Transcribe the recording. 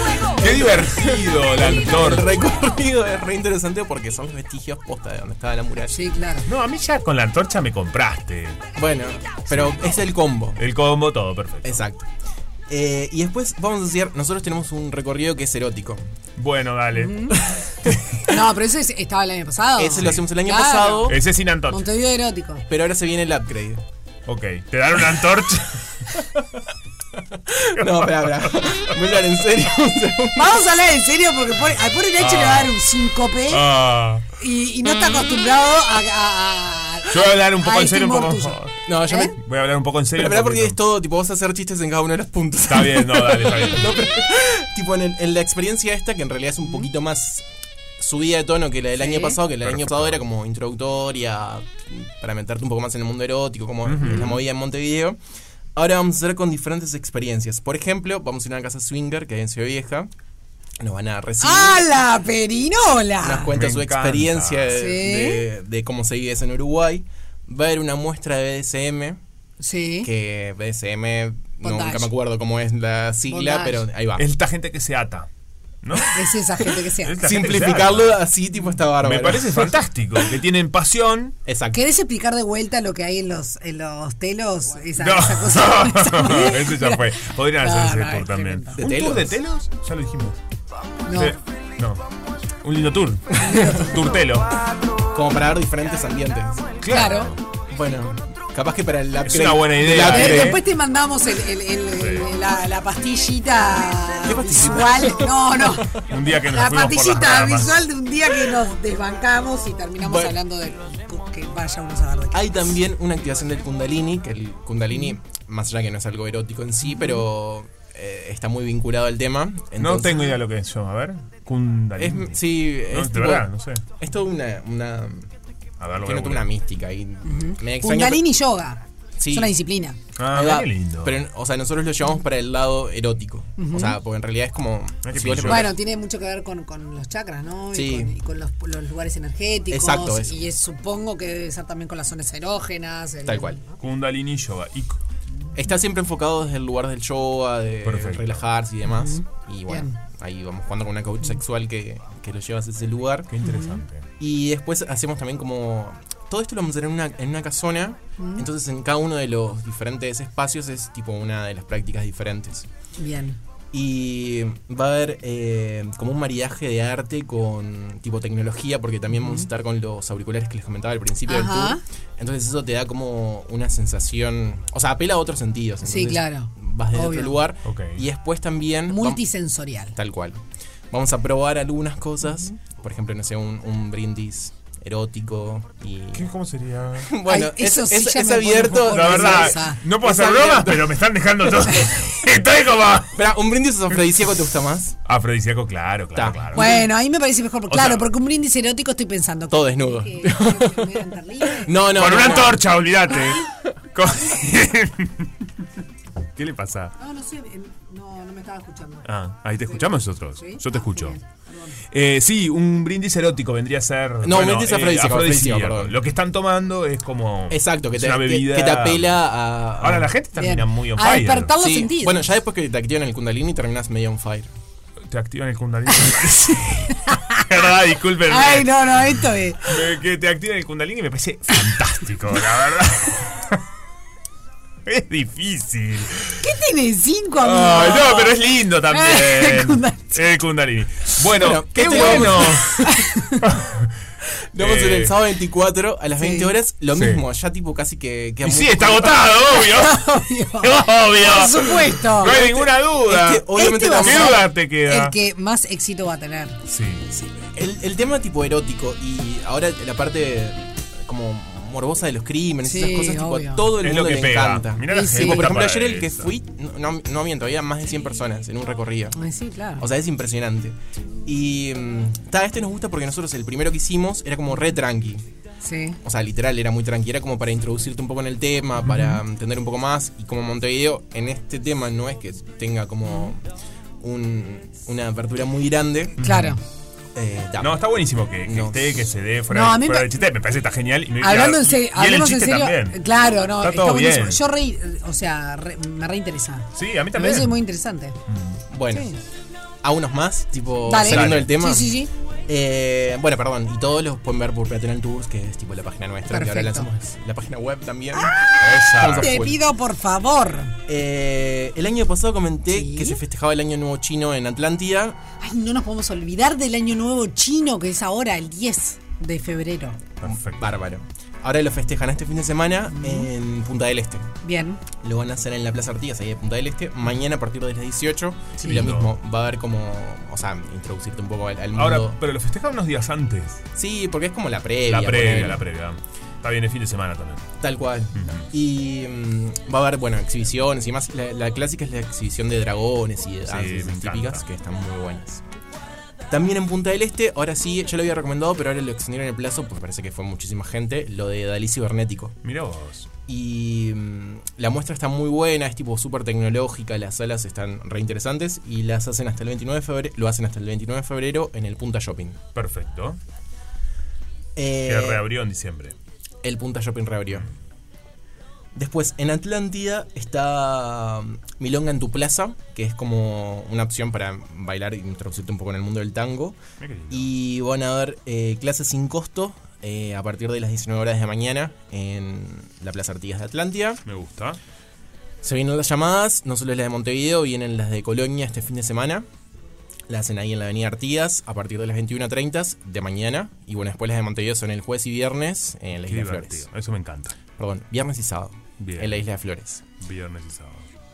Qué divertido la El antorcha. recorrido es re interesante porque son vestigios posta de donde estaba la muralla. Sí, claro. No, a mí ya con la antorcha me compraste. Bueno, pero es el combo. El combo, todo perfecto. Exacto. Eh, y después vamos a decir, nosotros tenemos un recorrido que es erótico. Bueno, dale. Mm. No, pero ese es- estaba el año pasado. Ese lo hacemos el año Claro. pasado, Ese sin antorcha. Montevideo erótico. pero ahora se viene el upgrade. Ok, te dan una antorcha. No, espera, espera. Voy a hablar en serio un segundo. Vamos a hablar en serio porque por, al pobre Nacho le va a dar un síncope Ah, y, y no está acostumbrado a. a- a- yo voy a hablar un poco Ay, en serio, un Timor poco. tuyo. No, yo me... Voy a hablar un poco en Pero serio. espera un porque poquito. es todo, tipo, vas a hacer chistes en cada uno de los puntos. Está bien, no, dale, está bien. No, pero, tipo, en, el- en la experiencia esta, que en realidad es un poquito más subida de tono que la del año pasado, que la del año pasado era como introductoria, para meterte un poco más en el mundo erótico, como es la movida en Montevideo. Ahora vamos a hacer con diferentes experiencias. Por ejemplo, vamos a ir a una casa swinger que hay en Ciudad Vieja. Nos van a recibir. ¡A la Nos perinola! cuenta Me su encanta. experiencia de, Sí. de- de cómo se vive eso en Uruguay. Va a haber una muestra de BDSM, Sí. que BDSM, Bondage. nunca me acuerdo cómo es la sigla, Bondage. pero ahí va. Es esta gente que se ata. ¿No? Es esa gente que sea. Esta gente que se ata. Simplificarlo así, tipo, está bárbaro. Me parece fantástico. Que tienen pasión. Exacto. ¿Querés explicar de vuelta lo que hay en los, en los telos? Esa, No, esa cosa. esa- ese ya fue. Podrían No, hacer no, ese tour es también. tremendo. ¿De ¿Un tour telos? de telos? Ya lo dijimos. No. Sí. No. Un lindo tour. tour telo. Como para ver diferentes ambientes. Claro. Bueno, capaz que para el Es una buena idea, Eh, el ¿eh? upgrade- Después te mandamos el, el- el- Sí. la, la pastillita ¿Qué pastillita? visual. No, no. Un día que nos La fuimos por las pastillita ramas. visual de un día que nos desbancamos y terminamos Bueno. hablando de que vaya uno a saber de qué. Hay también una activación del Kundalini, que el Kundalini, más allá que no es algo erótico en sí, pero eh, está muy vinculado al tema. No Entonces, tengo idea lo que es yo. A ver. Es, Kundalini. sí, No, es de tipo- verdad, no sé. Es toda una. una A ver, lo voy a tiene toda una googlear. mística ahí. Me extraña. Kundalini Yoga. Sí. Es una disciplina. Ah, Ahí va. qué lindo. Pero, o sea, nosotros lo llevamos para el lado erótico. O sea, porque en realidad es como. Ah, qué si vos pillo. le preguntás- Bueno, tiene mucho que ver con, con los chakras, ¿no? Sí. Y con, y con los, los lugares energéticos. Exacto, eso. Y es- supongo que debe ser también con las zonas erógenas. el- Tal cual. Kundalini Yoga. Y- Está siempre enfocado desde el lugar del yoga, de Perfecto. relajarse y demás. Y bueno, Bien. ahí vamos jugando con una coach sexual que, que lo llevas a ese lugar. Qué interesante. Y después hacemos también como. Todo esto lo vamos a hacer en una, en una casona. Entonces, en cada uno de los diferentes espacios es tipo una de las prácticas diferentes. Bien. Y va a haber eh, como un maridaje de arte con tipo tecnología, porque también vamos a estar con los auriculares que les comentaba al principio Ajá. del tour. Entonces eso te da como una sensación, o sea, apela a otros sentidos. Sí, entonces claro. Vas de Obvio. otro lugar. Ok. Y después también... vam- Multisensorial. Tal cual. Vamos a probar algunas cosas, por ejemplo, no sé, un, un brindis erótico y... ¿Qué- ¿Cómo sería? Bueno, Ay, eso es, sí es- ya es me pone un abierto. poco La Por verdad, esa. no puedo Es hacer bromas, abierto. pero me están dejando todo. Estoy como. Espera, ¿un brindis afrodisíaco te gusta más? Afrodisíaco, claro, claro, claro. Bueno, a mí me parece mejor. porque- O Claro, sea- porque un brindis erótico estoy pensando. Todo desnudo. No, no. Con no, una no. antorcha, olvídate. Con- ¿Qué le pasa? No, no sé. eh, No, no me estaba escuchando. Ah, ahí te escuchamos nosotros. Sí. Ah, Yo te escucho. Eh, sí, un brindis erótico vendría a ser. eh, No, un brindis afrodisíaco, afrodisíaco, perdón. Lo que están tomando es como. Exacto, que es te, una que- bebida. que te apela a. Ahora la gente termina Bien. muy on fire. Sí, Bueno, ya después que te activan el Kundalini terminas medio on fire. Te activan el Kundalini. verdad, disculpen. Ay, no, no, esto es. Me- que te activen el Kundalini me parece fantástico, la verdad. Es difícil. ¿Qué tiene cinco amigos? Ay, no, pero es lindo también. Eh, el Kundalini. Bueno, Bueno, qué esto lo bueno. Luego Eh, pues, en el sábado 24 a las 20 horas, lo Sí. mismo, ya tipo casi que. que Y sí, está agotado, obvio. obvio. Por supuesto. No hay ninguna duda. Este, obviamente Este va a la ser moda- El que más éxito va a tener. Sí. El, el tema tipo erótico y ahora la parte como morbosa de los crímenes, Sí, esas cosas, tipo, obvio. a todo el Es lo mundo que le pega. encanta. Mirá la Sí, gente Tipo, por ejemplo, para ayer el que eso. fui, no, no- no miento, había más de 100 personas en un recorrido. Ay, sí, claro. O sea, es impresionante. Y mm, ta, este nos gusta porque nosotros el primero que hicimos era como re tranqui. Sí. O sea, literal, era muy tranqui. Era como para introducirte un poco en el tema, para Ujú. entender un poco más. Y como Montevideo, en este tema no es que tenga como un- una apertura muy grande. Claro. Eh, ta. No, está buenísimo que, que esté, que se dé fuera, No, a del- mí fuera me- del chiste. Me parece que está genial. Y, me- Hablando en y- serio, y él el hablemos en chiste serio. eh, también. Claro, no, Está todo buenísimo. bien. Yo reí, o sea, re- me reinteresa. Sí, a mí Me también. parece muy interesante. Bueno, Sí. a unos más, tipo Dale. Dale. saliendo del tema. Sí, sí, sí. Eh, bueno, perdón, y todos los pueden ver por Platinum Tours, que es tipo la página nuestra, que ahora Perfecto. Ah. lanzamos la página web también. Estamos a Te full. pido por favor. Eh, el año pasado comenté que se festejaba el Año Nuevo Chino en Atlántida. Ay, no nos podemos olvidar del año nuevo chino que es ahora, el 10 de febrero. Bárbaro. Ahora lo festejan este fin de semana en Punta del Este. Bien. Lo van a hacer en la Plaza Artigas, ahí de Punta del Este, mañana a partir de las 18. Sí. Y lo mismo, va a haber como, o sea, introducirte un poco al, al mundo. Ahora, pero lo festejan unos días antes. Sí, porque es como la previa. la previa, ponele. la previa. Está bien el fin de semana también. Tal cual. Y mm, va a haber, bueno, exhibiciones y más. La, la clásica es la exhibición de dragones y de Sí, danzas me encanta. típicas que están muy buenas. También en Punta del Este, ahora sí, yo lo había recomendado, pero ahora lo extendieron el plazo, pues parece que fue muchísima gente, lo de Dalí Cibernético. Mirá vos. Y mm, la muestra está muy buena, es tipo súper tecnológica, las salas están re interesantes y las hacen hasta el 29 de febrero, lo hacen hasta el 29 de febrero en el Punta Shopping. Perfecto. Eh, que reabrió en diciembre. el Punta Shopping reabrió. Después, en Atlántida está um, Milonga en tu Plaza, que es como una opción para bailar e introducirte un poco en el mundo del tango. Mirá qué lindo. Y van a haber eh, clases sin costo eh, a partir de las 19 horas de mañana en la Plaza Artigas de Atlántida. Me gusta. Se vienen las llamadas, no solo las de Montevideo, vienen las de Colonia este fin de semana. Las hacen ahí en la Avenida Artigas a partir de las 21.30 de mañana. Y bueno, después las de Montevideo son el jueves y viernes en la Qué Isla de divertido, Flores. Eso me encanta. Perdón, viernes y sábado. En la Isla de Flores. Viernes y sábado.